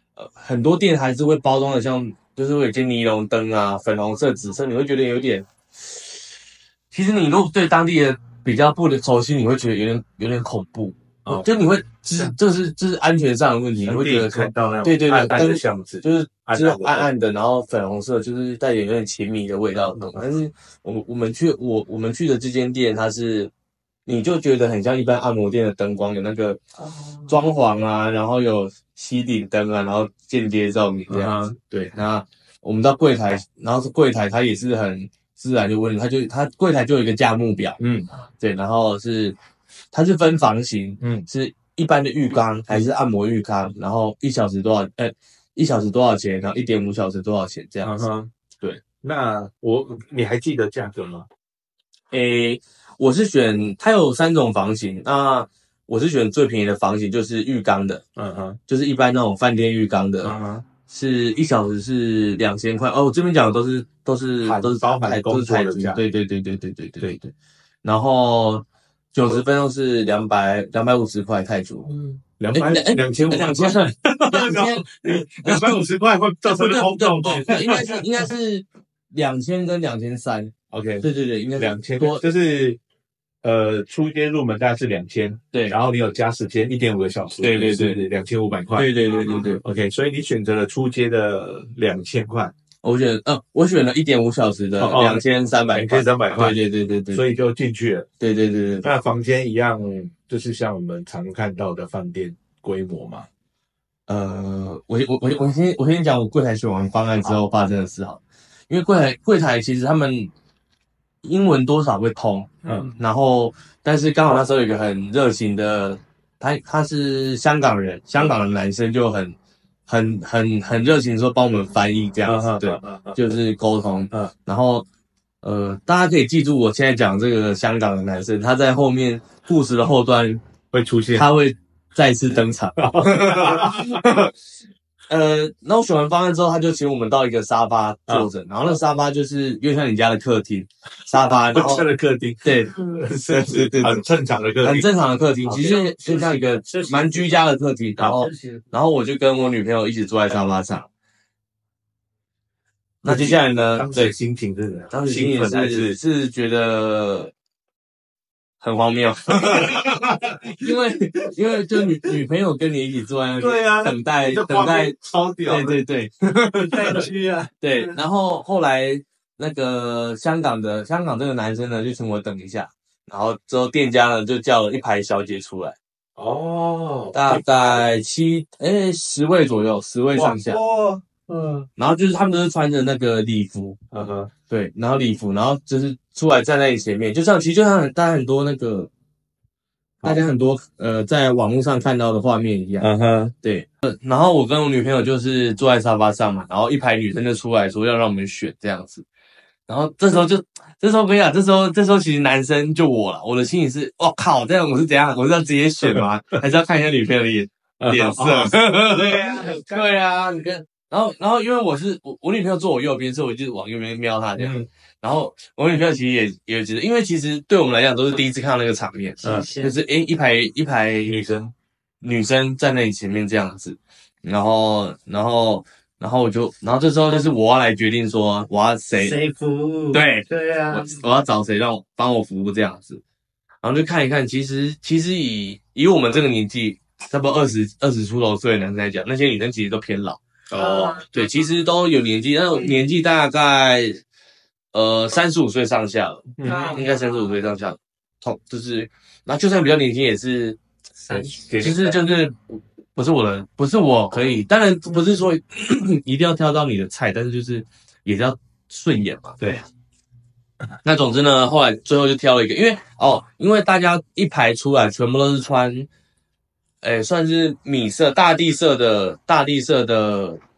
呃，很多店还是会包装的像，就是会有一些尼龙灯啊，粉红色、紫色，你会觉得有点。其实你如果对当地的比较不熟悉，你会觉得有点有点恐怖，哦就你会知这是这是安全上的问题，你会觉得说看到那种对对对暗淡但的是巷子，就是暗就是暗的暗暗的，然后粉红色，就是带点有点情迷的味道的东西。嗯但是我们我们去我我们去的这间店，它是你就觉得很像一般按摩店的灯光，有那个装潢啊，然后有吸顶灯啊，然后间接照明这样子。嗯，对，那我们到柜台，然后柜台它也是很自然就问你，它就它柜台就有一个价目表，嗯对，然后是它是分房型，嗯，是一般的浴缸还是按摩浴缸，然后一小时多少，呃，一小时多少钱，然后一点五小时多少钱这样嗯子。哼，对。那我你还记得价格吗？诶、我是选它有三种房型，那我是选最便宜的房型，就是浴缸的，嗯哼，就是一般那种饭店浴缸的，嗯哼，是一小时是两千块哦，我这边讲的都是都是含都是包含台工都是作台的资价对对对对对对对对对。然后九十分钟是两百两百五十块泰铢，嗯，两百哎哎两千五，两千两千 两百五十块会造成轰动。应该是应该是两千跟两千三， OK，对对对，应该是两千多，就是呃初阶入门大概是两千，对然后你有加时间一点五个小时，对对对，两千五百块。对对对对对， OK，所以你选择了初阶的两千块，我选呃我选了一点五小时的哦哦两千三百两块千，三百块，对对对对对，所以以就进去了。对对对对，那房间一样，就是像我们常看到的饭店规模嘛。呃，我我我我先我先讲我柜台选完方案之后发生的事好了，因为柜台柜台其实他们英文多少会通，哦嗯然后但是刚好那时候有一个很热情的，他他是香港人，香港的男生就很很很很热情地说帮我们翻译这样子，啊对，对就是沟通，嗯然后呃，大家可以记住我现在讲这个香港的男生，他在后面故事的后端会出 现。他会再次登场。呃，那我选完方案之后，他就请我们到一个沙发啊坐着，然后那个沙发就是又像你家的客厅沙发，然后 这的客厅，对，是 是对对很正常的客很厅。正常的客厅，其实就像一个休息蛮居家的客厅。然嗯后，然后我就跟我女朋友一起坐在沙发上。那接下来呢？当对时，心情是怎样当时兴也奋还是是是觉得很荒 谬，因为因为就女女朋友跟你一起坐在那边对啊等待这等画待面，超屌对的，对对，带去啊， 对，然后后来那个香港的香港这个男生呢，就请我等一下，然后之后店家呢就叫了一排小姐出来，哦，大概七哎十位左右，十位上下，哦，嗯，然后就是他们都是穿着那个礼服，嗯哼，对，然后礼服，然后就是出来站在你前面，就像其实就像很大家很多那个。大家很多呃，在网络上看到的画面一样，嗯哼，对。呃然后我跟我女朋友就是坐在沙发上嘛，然后一排女生就出来说要让我们选这样子。然后这时候就，这时候我跟你讲，这时候这时候其实男生就我了，我的心里是，我靠，这样我是怎样？我是要直接选吗？还是要看一下女朋友的眼脸 色？嗯哦对啊， 对啊，你跟。然后，然后因为我是我我女朋友坐我右边，所以我就往右边瞄她这样。然后我女朋友其实也也觉得，因为其实对我们来讲都是第一次看到那个场面，嗯就是诶一排一排女生，女生站在你前面这样子，然后，然后，然后我就，然后这时候就是我要来决定说我要谁，谁服务？对对啊我，我要找谁让我帮我服务这样子，然后就看一看，其实其实以以我们这个年纪，差不多二十二十出头岁的男生来讲，那些女生其实都偏老，哦对，其实都有年纪，那种年纪大概呃三十五岁上下了，嗯应该三十五岁上下，同就是，然后就算比较年轻也是，三十其实就是不是我的，不是我可以，当然不是说 一定要挑到你的菜，但是就是也是要顺眼嘛。对。那总之呢，后来最后就挑了一个，因为哦，因为大家一排出来全部都是穿，哎、算是米色、大地色的、大地色的